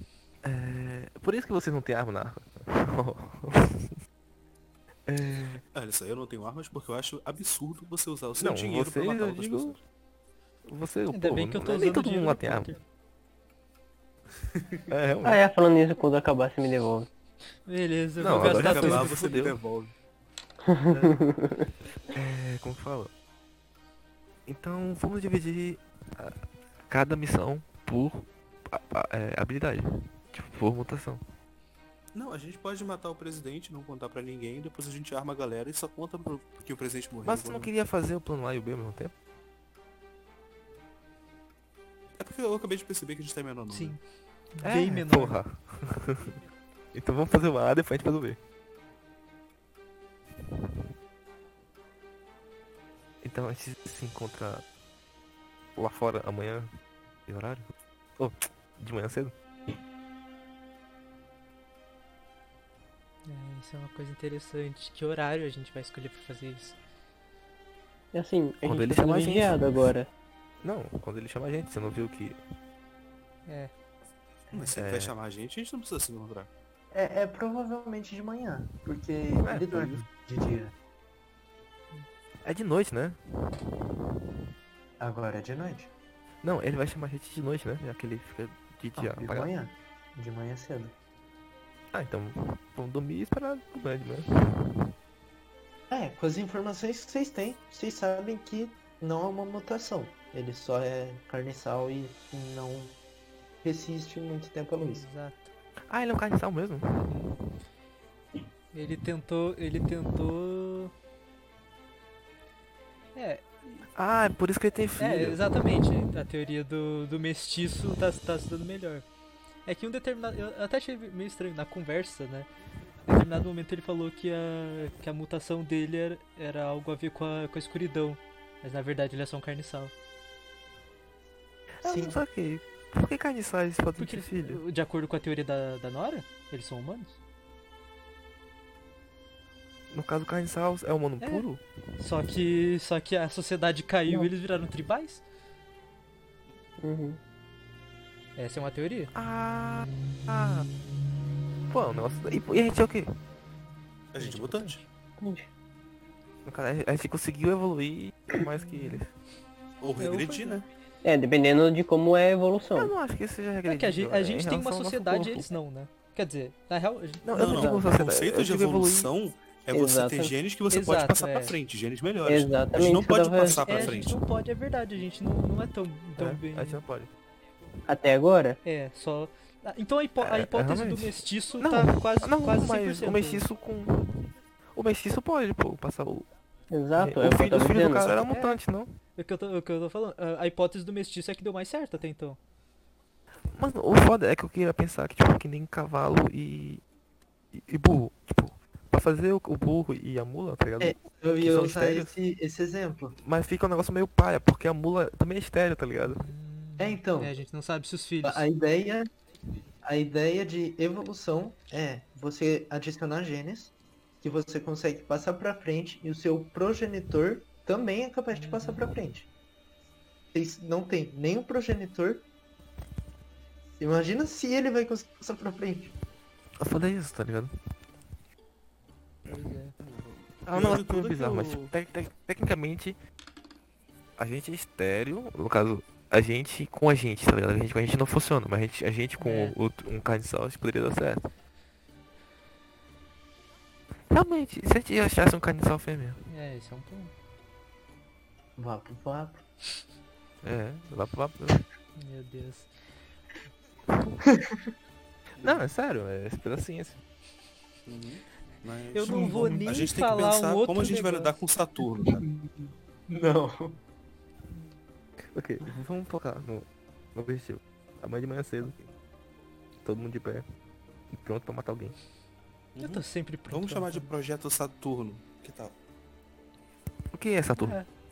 É... Por isso que vocês não têm arma na arma. Olha só, Ah, eu não tenho armas porque eu acho absurdo você usar o seu Não, dinheiro pra vocês, matar eu outras digo- pessoas. Você, Ainda pô, bem que eu não- tô nem usando todo mundo dinheiro lá do tem arma. Potter. É, realmente. Ah, é, falando nisso, quando acabar você me devolve. Beleza, eu Não, vou agora gastar que tudo. acabar, lá, tudo, você me fudeu. devolve. É, como fala? Então vamos dividir a- cada missão por a- a- é, habilidade. Tipo, por mutação. Não, a gente pode matar o presidente, não contar pra ninguém, depois a gente arma a galera e só conta pro... que o presidente morreu. Mas você não quando- queria fazer o plano A e o B ao mesmo tempo? É porque eu acabei de perceber que a gente tá em menor número. Sim. É, Bem menor. Porra. então vamos fazer o A, depois a gente faz o B. Então a gente se encontra lá fora amanhã. Que horário? Oh, de manhã cedo? É, isso é uma coisa interessante. Que horário a gente vai escolher pra fazer isso? É assim, a Quando ele gente tá sendo chamar a gente. vigiado agora. Não, quando ele chama a gente, você não viu que. É. Mas se ele É. vai chamar a gente, a gente não precisa se encontrar. É, é provavelmente de manhã, porque ele dorme É, de dia. É de noite, né? Agora é de noite. Não, ele vai chamar a gente de noite, né? Já que ele fica de Ah, dia de apagado. manhã. De manhã cedo. Ah, então vamos dormir e esperar o grande, né? É, com as informações que vocês têm, vocês sabem que não é uma mutação. Ele só é carniçal e não resiste muito tempo à luz. Exato. Ah, ele é um carniçal mesmo? Ele tentou. Ele tentou. É, Ah, é por isso que ele tem filho. é, exatamente. A teoria do, do mestiço tá, tá se dando melhor. É que em um determinado. Eu até achei meio estranho na conversa, né? Em determinado momento ele falou que a, que a mutação dele era, era algo a ver com a, com a escuridão. Mas na verdade ele é só um carniçal. Eu Sim. não saquei. Por que carniçais podem Porque, ter filho? de acordo com a teoria da, da Nora, eles são humanos. No caso, o carniçal é humano É. puro? Só que, só que a sociedade caiu e eles viraram tribais. Uhum. Essa é uma teoria. Ah, ah. Pô, nossa. E, e a gente é o quê? A gente é mutante. Gente, No caso, a- a gente conseguiu evoluir mais que eles. Ou Eu regredir, né? É, dependendo de como é a Eu evolução. não acho que isso seja É que regredível. a gente, a é, em gente tem uma relação ao nosso sociedade e corpo. eles não, né? Quer dizer, na real, a gente- Não, eu não, digo O sociedade. conceito eu de digo evoluir. evolução é você ter Exato. genes que você pode Exato, passar pra é. frente, genes melhores. A Exatamente. gente não isso que eu pode tava- passar é, pra a gente frente. não pode, é verdade, a gente não, não é tão, tão Tá É, bem. A gente não pode. Até agora? É, só. Ah, Então a, hipó- a É, hipótese do realmente. mestiço Não, tá quase, Não, quase 100%. mas o mestiço com. O mestiço pode, pô, passar o. Exato, é, é o o que eu filho, tava o filho do dizendo. cara era É. mutante, não? É o que eu tô, é o que eu tô falando. Ah, A hipótese do mestiço é que deu mais certo até então. Mas o foda é que eu queria pensar que, tipo, que nem cavalo e. e, e burro. Tipo, pra fazer o, o burro e a mula, tá ligado? É. Eu Que ia são usar mistérios? esse, esse exemplo. Mas fica um negócio meio paia, porque a mula também é estéreo, tá ligado? É, então. É, a gente não sabe se os Ah, filhos. A ideia, a ideia de evolução é você adicionar genes que você consegue passar pra frente e o seu progenitor também é capaz de passar pra frente. Vocês não tem nem o progenitor. Imagina se ele vai conseguir passar pra frente. O foda é isso, tá ligado? Pois é. Ah, Primeiro não, de tudo é tudo é bizarro, que mas o- tipo, tec- tec- tecnicamente a gente é estéreo, no caso, a gente com a gente, tá ligado? A gente com a gente não funciona, mas a gente, a gente com É. outro- um carne de sal acho que poderia dar certo. Realmente, se a gente achasse um carne de sal fêmea, É, esse é um ponto. Vapo, vapo. é, lá pra lá. Meu Deus. Não, é sério, é esse pedacinho assim. Uhum. Mas- Eu não vou nem A gente tem que falar um pensar outro como a gente vai negócio. lidar com Saturno, cara. Não. Ok, vamos focar no, no objetivo. Amanhã de manhã cedo, todo mundo de pé, pronto pra matar alguém. Eu Uhum. tô sempre pronto. Vamos pra chamar de tudo. Projeto Saturno. Que tal? O que é essa turma? É,